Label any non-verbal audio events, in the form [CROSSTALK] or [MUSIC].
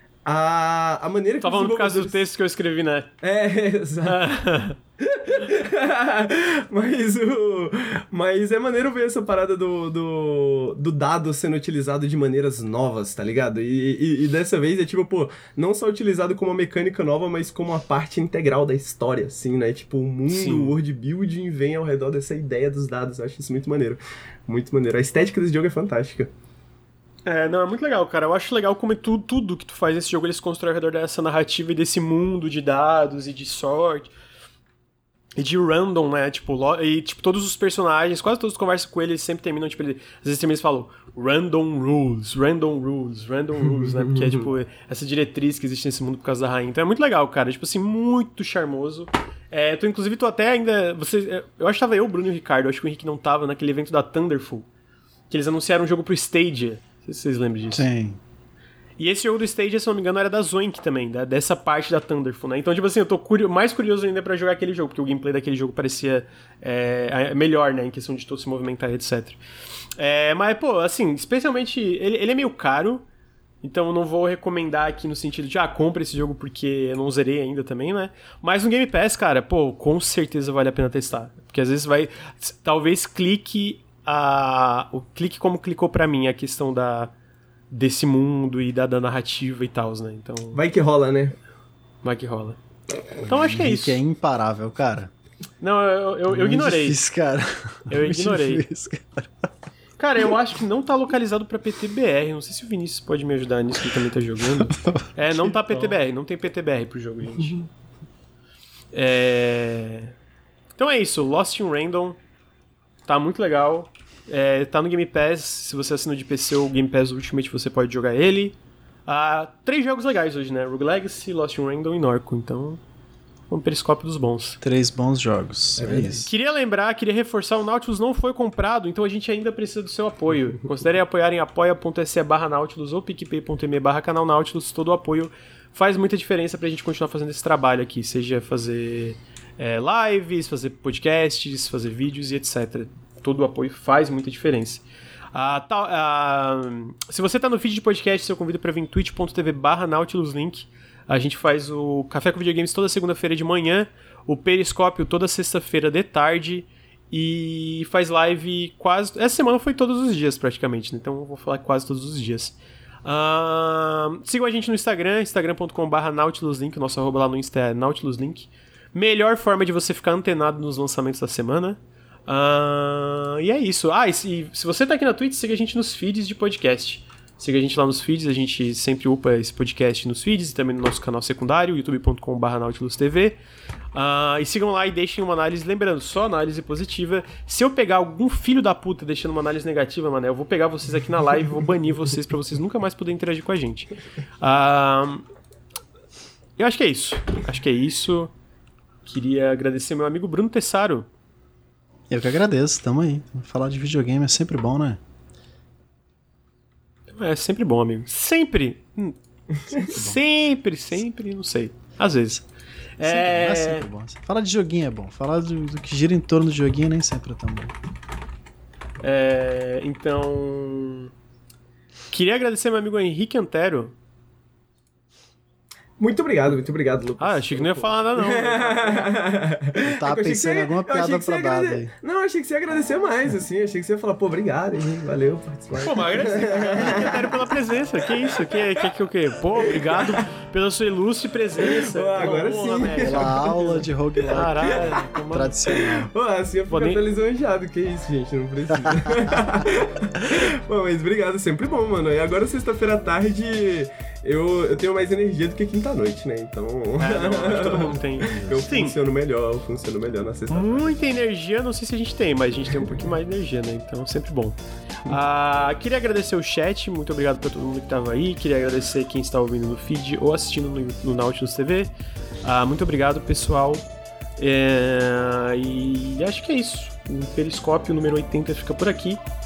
A, a maneira que Tava falando por causa do texto que eu escrevi, né? É, [LAUGHS] exato. [LAUGHS] mas o. Mas é maneiro ver essa parada do, do, do dado sendo utilizado de maneiras novas, tá ligado? E, e, e dessa vez é tipo, pô, não só utilizado como uma mecânica nova, mas como uma parte integral da história, assim, né? Tipo, o mundo, Sim. o world building vem ao redor dessa ideia dos dados. Eu acho isso muito maneiro. Muito maneiro. A estética desse jogo é fantástica. É, não, é muito legal, cara. Eu acho legal como é tudo, tudo que tu faz nesse jogo, eles constroem ao redor dessa narrativa e desse mundo de dados e de sorte. E de random, né? Tipo, e tipo, todos os personagens, quase todos conversam com ele, eles sempre terminam, tipo, ele, às vezes eles falam random rules, random rules, random rules, né? Porque é tipo [LAUGHS] essa diretriz que existe nesse mundo por causa da rainha. Então é muito legal, cara. Tipo assim, muito charmoso. É, tô, inclusive, tô até ainda. Você, eu acho que tava eu, Bruno e o Ricardo. Eu acho que o Henrique não tava naquele evento da Thunderful. Que eles anunciaram um jogo pro Stadia. Não sei se vocês lembram disso. Sim. E esse jogo do Stadia, se não me engano, era da Zoink também, da- dessa parte da Thunderful, né? Então, tipo assim, eu tô curio- mais curioso ainda pra jogar aquele jogo, porque o gameplay daquele jogo parecia é, melhor, né? Em questão de todo se movimentar e etc. É, mas, pô, assim, especialmente. Ele, ele é meio caro, então eu não vou recomendar aqui no sentido de, ah, compra esse jogo porque eu não zerei ainda também, né? Mas no Game Pass, cara, pô, com certeza vale a pena testar. Porque às vezes vai. Talvez clique a. O clique como clicou pra mim a questão da. Desse mundo e da, da narrativa e tal, né? Então, Vai que rola, né? vai que rola. Então acho que é isso. Que é imparável, cara. Não, eu, eu, eu ignorei. Difícil, cara. Eu Muito ignorei. difícil, cara. Cara, eu acho que não tá localizado pra PTBR. Não sei se o Vinícius pode me ajudar nisso que ele também tá jogando. É, não tá PTBR, não tem PTBR pro jogo, gente. É... Então é isso, Lost in Random. Tá muito legal. É, tá no Game Pass. Se você assina de PC ou Game Pass Ultimate, você pode jogar ele. Ah, três jogos legais hoje, né? Rogue Legacy, Lost in Random e Norco. Então, um periscópio dos bons. Três bons jogos. É, verdade. isso. Queria lembrar, queria reforçar, o Nautilus não foi comprado, então a gente ainda precisa do seu apoio. [LAUGHS] Considere apoiar em apoia.se barra Nautilus ou picpay.me barra canal Nautilus. Todo o apoio faz muita diferença pra gente continuar fazendo esse trabalho aqui, seja fazer é, lives, fazer podcasts, fazer vídeos e etc. Todo o apoio faz muita diferença. Ah, tá- ah, se você tá no feed de podcast, eu convido para vir twitch.tv barra nautiluslink. A gente faz o Café com Videogames toda segunda-feira de manhã, o Periscópio toda sexta-feira de tarde e faz live quase... Essa semana foi todos os dias praticamente, né? então eu vou falar quase todos os dias. Ah, sigam a gente no Instagram, instagram.com.br nautiluslink, o nosso arroba lá no Insta é nautiluslink. Melhor forma de você ficar antenado nos lançamentos da semana. Ah, e é isso. Ah, e se, se você tá aqui na Twitch, siga a gente nos feeds de podcast. Siga a gente lá nos feeds, a gente sempre upa esse podcast nos feeds e também no nosso canal secundário, youtube.com.br nautilusTV. Ah, e sigam lá e deixem uma análise, lembrando, só análise positiva. Se eu pegar algum filho da puta deixando uma análise negativa, mano, eu vou pegar vocês aqui na live vou banir vocês pra vocês nunca mais poderem interagir com a gente. Ah, eu acho que é isso. Acho que é isso. Queria agradecer meu amigo Bruno Tessaro. Eu que agradeço, tamo aí. Falar de videogame é sempre bom, né? É sempre bom, amigo. Sempre. Hum. Sempre, sempre, não sei. Às vezes. Sempre, É... é sempre bom. Falar de joguinho é bom. Falar do, do que gira em torno do joguinho nem sempre é tão bom. é, Então. Queria agradecer meu amigo Henrique Antero. Muito obrigado, muito obrigado, Lucas. Ah, achei que não ia falar nada, não. [LAUGHS] Eu tava É que eu pensando em alguma piada pra dar agrade- aí. Não, achei que você ia agradecer mais, assim. Achei que você ia falar, pô, obrigado, hein? Valeu por participar. Pô, mas agradecer Henrique Antero pela presença. Que isso? Que, que, que o quê? Pô, obrigado pela sua ilustre presença. Pô, agora Pela honra, sim. né? Pela aula de roguelike Caralho, como... tradicional. Pô, assim eu fico nem- até lisonjeado. Que isso, gente, não precisa. [LAUGHS] Pô, mas obrigado, sempre bom, mano. E agora, sexta-feira à tarde, eu, eu tenho mais energia do que quinta-noite, né? Então, É, não, acho que todo mundo tem. eu Sim, funciono melhor, eu funciono melhor na sexta-feira. Muita energia, não sei se a gente tem, mas a gente tem um pouquinho mais de energia, né? Então, sempre bom. Ah, queria agradecer o chat, muito obrigado pra todo mundo que tava aí. Queria agradecer quem está ouvindo no feed ou assistindo no, no Nautilus TV. Ah, muito obrigado, pessoal. É, e acho que é isso. O Periscópio número 80 fica por aqui.